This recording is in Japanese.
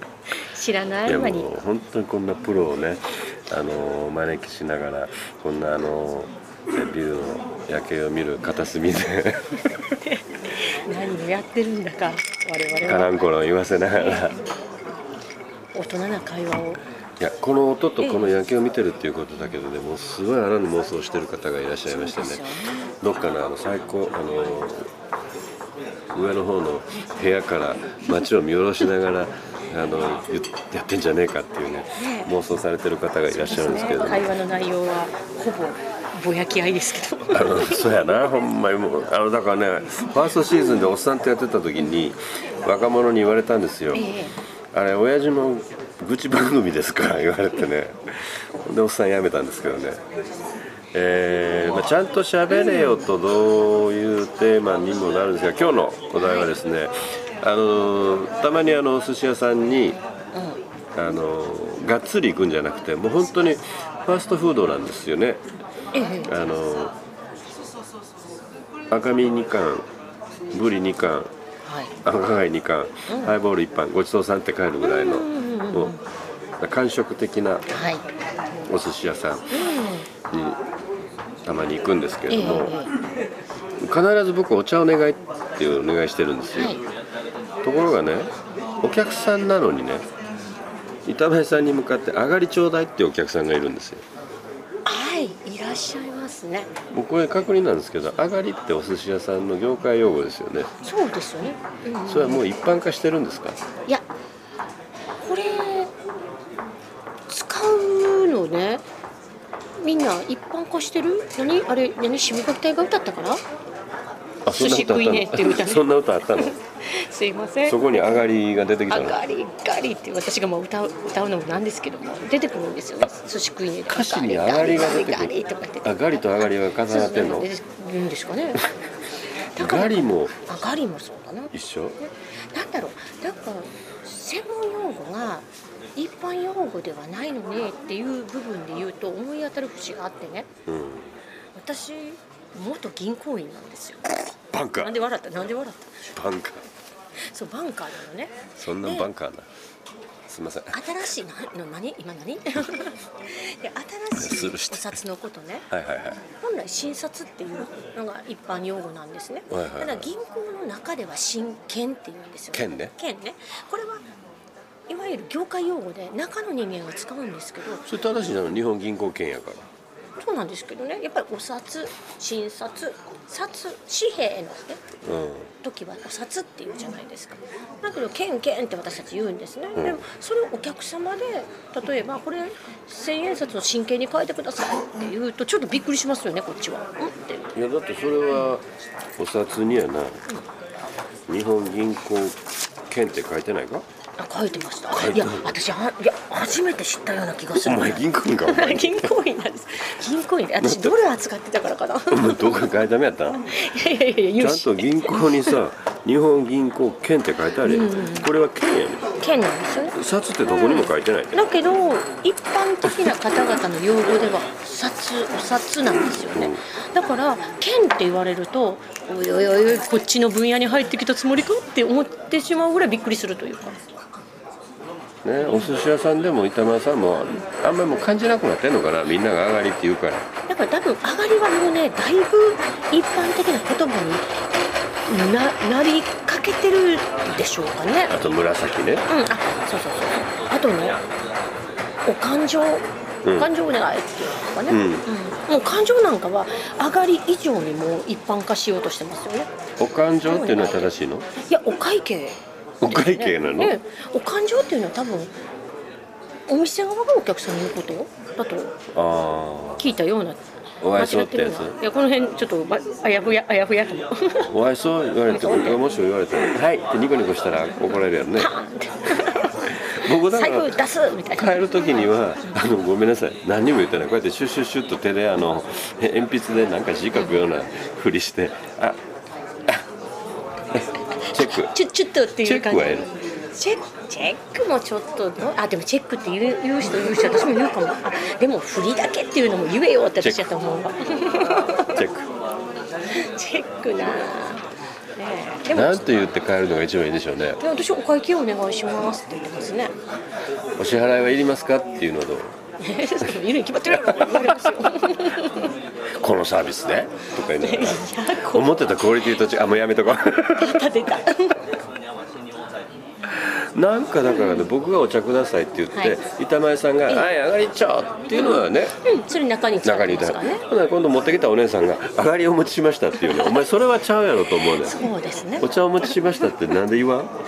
知らないいや間にもう本当にこんなプロをねあのお招きしながらこんなあのビルの夜景を見る片隅で何をやってるんだか我カ々ラはンコロン言わせながらい大人な会話をやこの音とこの夜景を見てるっていうことだけどでもうすごいあらぬ妄想をしてる方がいらっしゃいましてねそうですよねどっかのあの最高あの上の方の部屋から街を見下ろしながらあのゆやってんじゃねえかっていうねね妄想されてる方がいらっしゃるんですけれども会話の内容はほぼぼやき合いですけどあのそうやなほんまにもうあのだからねファーストシーズンでおっさんってやってた時に若者に言われたんですよ、ええあれ親父の愚痴番組ですから言われてねでおっさんやめたんですけどねえーまあ、ちゃんと喋れよとどういうテーマにもなるんですが今日のお題はですねあのーたまにあのお寿司屋さんにあのーがっつり行くんじゃなくてもう本当にファーストフードなんですよねええあの赤身2貫ブリ2貫はい赤貝2貫、ハイボール1杯ごちそうさんって帰るぐらいの、もう感触的なはいお寿司屋さんにたまに行くんですけえれえども、必ず僕お茶お願いっていうお願いしてるんですよ、はいところがねお客さんなのにね板前さんに向かって「上がりちょうだい」っていうお客さんがいるんですよはいいらっしゃいますねもうこれ確認なんですけど「上がり」ってお寿司屋さんの業界用語ですよねそうですよね、うんそれはもう一般化してるんですかいやこれ使うのねみんな一般化してる何あれ何渋学隊が歌ったからあそんな歌あ寿司食いねえっったての歌ね そんな歌あったのすいませんそこに上がりが出てきたあのガリガリって私がもう歌う歌うのもなんですけども出てくるんですよね寿司食いねえ歌詞に上がりが出てくガリとかってるあガリと上がりが重なってんのそうそう出てくるんです かねだからガリもあガリもそうかな一緒なんだろうなんか専門用語が一般用語ではないのねっていう部分で言うと思い当たる節があってねうん私元銀行員なんですよバンカなんでー笑ったなんで笑っバンカーたそうバンカーなのねそんなんバンカーなすいません新しいなな何 今何でス新ルーししいてお札のことねはいはいはい本来新札っていうのが一般用語なんですね、はいはいはいただ銀行の中では新券っていうんですよ券ね券ねこれはいわゆる業界用語で中の人間が使うんですけどそれ正しいなの日本銀行券やからそうなんですけどねやっぱりお札新札札紙幣のねうん時はお札っていうじゃないですかだけど券券って私たち言うんですね、でもそれをお客様で例えばこれ千円札の真券に変えてくださいって言うとちょっとびっくりしますよねこっちは。うんっていやだってそれはお札にはな日本銀行券って書いてないかあ書いてました書いいてやる私はいや初めて知ったような気がすおる前銀行員かお前 銀行員なんです銀行員で私ドル扱ってたか らかなお前どっか買いだめやったんいやいやいちや融ゃん資と銀行にさ日本銀行券って書いてあるやんこれは券やね券なんですよねん札ってどこにも書いてないねだけど一般的な方々の用語ではお札お札なんですよねだから券って言われるとおいおいおいおいこっちの分野に入ってきたつもりかって思ってしまうぐらいびっくりするというかねお寿司屋さんでも板前さんもあんまりもう感じなくなってんのかなみんなが上がりって言うからだから多分上がりはもうねだいぶ一般的な言葉にななりかけてるでしょうかねあと紫ねうんあそうそうそうあとねお勘定うんお勘定お願いっていうのがね、うんもう勘定なんかは上がり以上にもう一般化しようとしてますよねお勘定っていうのは正しいのいやお会計ですね、お会計なの、ねお勘定っていうのは多分お店側がお客さんに言うことだとあ聞いたようなお会いそうって間違やつるないやこの辺ちょっとまあやふやあやふや かもあお会いそう言われて僕がもし言われたら「はい」ってニコニコしたら怒られるやんね僕だか財ら布出すみたいな帰る時にはあのごめんなさい何にも言ってないこうやってシュッシュッシュッと手であのえ鉛筆でなんか字書くようなふりしてああチェックちょちょっとってチいェうッ感クじはやるチェチェックもちょっとどあでもチェックって言う言う人言う人私も言うかもあでも振りだけっていうのも言えよって私だと思うわチェッチェックなあねえでクもなんて言って帰るのが一番いいでしょうねで私お会計お願いしますって言ってます ねお支払いはいりますかっていうのといるに決まってるやろ言われますよこのサービスでとか言いながらいやこ思ってたクオリティと違うあもうやめとこう また出たなんかだからね僕がお茶くださいって言って、はい板前さんが「はい上がりちょ!」っていうのはねうんそれ中に使っ中てにいまたすからねほな今度持ってきたお姉さんが「上がりお持ちしました」っていうねお前それはちゃうやろと思うねそうですねお茶お持ちしましたってなんで言わん